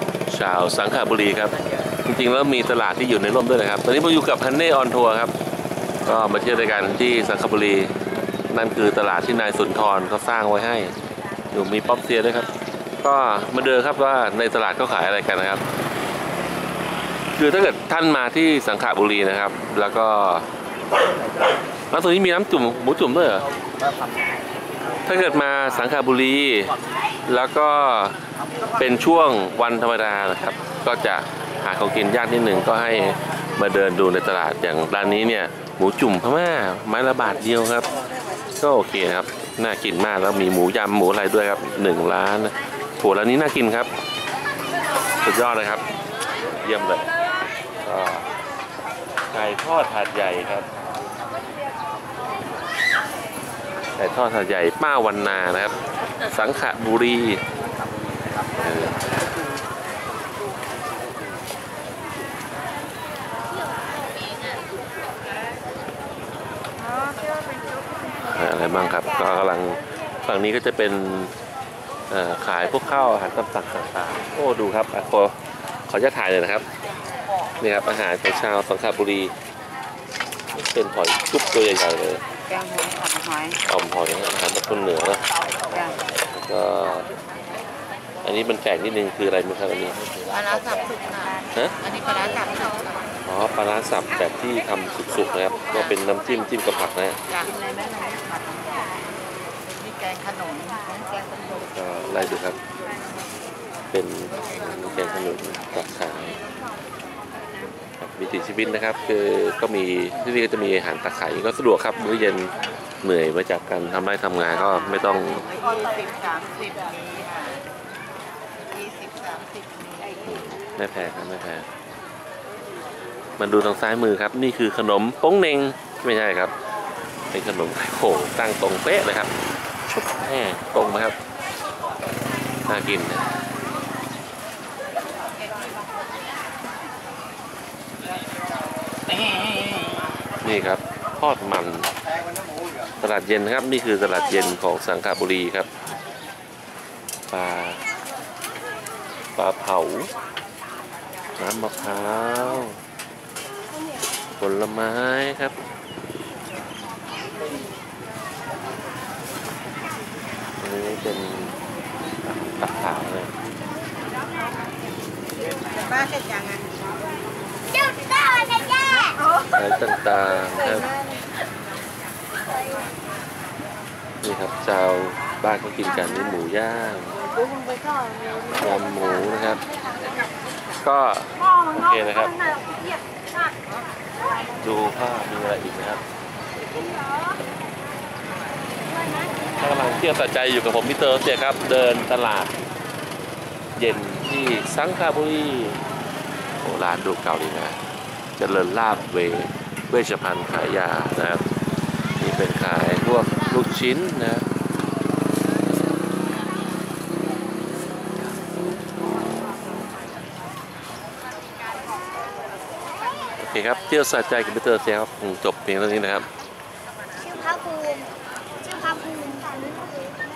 ชาวสังขบุรีครับ จริงๆแล้วมีตลาดที่อยู่ในร่มด้วยนะครับ ตอนนี้ผมอยู่กับฮันเน่ออนทัวร์ครับ ก็มาเที่ยวด้วยกันที่สังขบุรี นั่นคือตลาดที่นายสุนทรเขาสร้างไว้ให้ อยู่มีป๊อปเซียด้วยครับ ก็มาเดินครับว่าในตลาดเขาขายอะไรกันนะครับ คือถ้าเกิดท่านมาที่สังขบุรีนะครับ แล้วก็แล้วตรงนี้มีน้ำจุ่มหมูจุ่มด้วยเหรอ ถ้าเกิดมาสังขบุรี แล้วก็เป็นช่วงวันธรรมดานะครับ ก็จะหาของกินยากนิดหนึ่งก็ให้มาเดินดูในตลาดอย่างร้านนี้เนี่ย หมูจุ่มพม่าไม้ละบาทเดียวครับ ก็โอเคครับ น่ากินมากแล้วมีหมูยำหมูอะไรด้วยครับหนึ่งร้านโหร้านนี้น่ากินครับ สุดยอดเลยครับ เยี่ยมเลยไก่ทอดถาดใหญ่ครับ ไก่ทอดถาดใหญ่ป้าวันนานะครับ สังขบุรีอะไรบ้างครับก็กำลังฝั่งนี้ก็จะเป็นขายพวกข้าวอาหารตามสั่งต่างๆโอ้ดูครับอขอขอจะถ่ายเลยนะครับนี่ครับอาหารของชาวสังขบุรี เป็นหอยจุ๊บตัวใหญ่ๆเลย แกงหอยผัดหอยอ่อมหอยอาหารจากคนเหนือนะจ้ะก็ อันนี้มันแปลกนิดนึงคืออะไรมั้งครับอันนี้ปลาร้าสับสุกค่ะฮะอันนี้ปลาร้าสับสุกค่ะอ๋อปลาร้าสับแบบที่ทำสุกๆนะครับ ก็เป็นน้ำจิ้มจิ้มกับผักนะฮะจ้ะอะไรแม่ไหนผัดนี่แกงขนมแกงขนมก็ไล่ดูครับ เป็นแกงขนุนตักขายครับ วิถีชีวิตนะครับ คือก็มีที่นี่ก็จะมีอาหารตักขายก็สะดวกครับมื้อเย็นเหนื่อยมาจากการทำไร่ทำงานก็ไม่ต้องยี่สิบสามสิบมีค่ะยี่สิบสามสิบมีไม่แพงครับไม่แพงมาดูทางซ้ายมือครับ นี่คือขนมโป้งเนงไม่ใช่ครับ เป็นขนมไข่โขงตั้งตรงเป๊ะเลยครับชุบแห้งตรงไหมครับน่ากินนะ นี่ครับทอดมันตลาดเย็นครับ นี่คือตลาดเย็นของสังขบุรีครับปลาปลาเผา น้ำมะพร้าวผลไม้ครับอันนี้เป็นตักขาวเลยป้าเสร็จยังอะ อะไรต่างๆครับ นี่ครับชาวบ้านเขากินกันนี่หมูย่างยำหมูนะครับ ก็โอเคนะครับ ดูภาพมีอะไรอีกนะครับถ้ากำลังเที่ยวตัดใจอยู่กับผมมิเตอร์เสียครับ เดินตลาด เย็นที่สังขบุรีโอ้ร้านดูเก่าดีนะ เจริญลาบเวเวชภัณฑ์ขายยานะครับนี่เป็นขายพวกลูกชิ้นนะโอเคครับ เที่ยวสะใจกับมิสเตอร์เสียครับจบเพียงเท่านี้นะครับ ชื่อภาคภูมิชื่อภาคภูมิ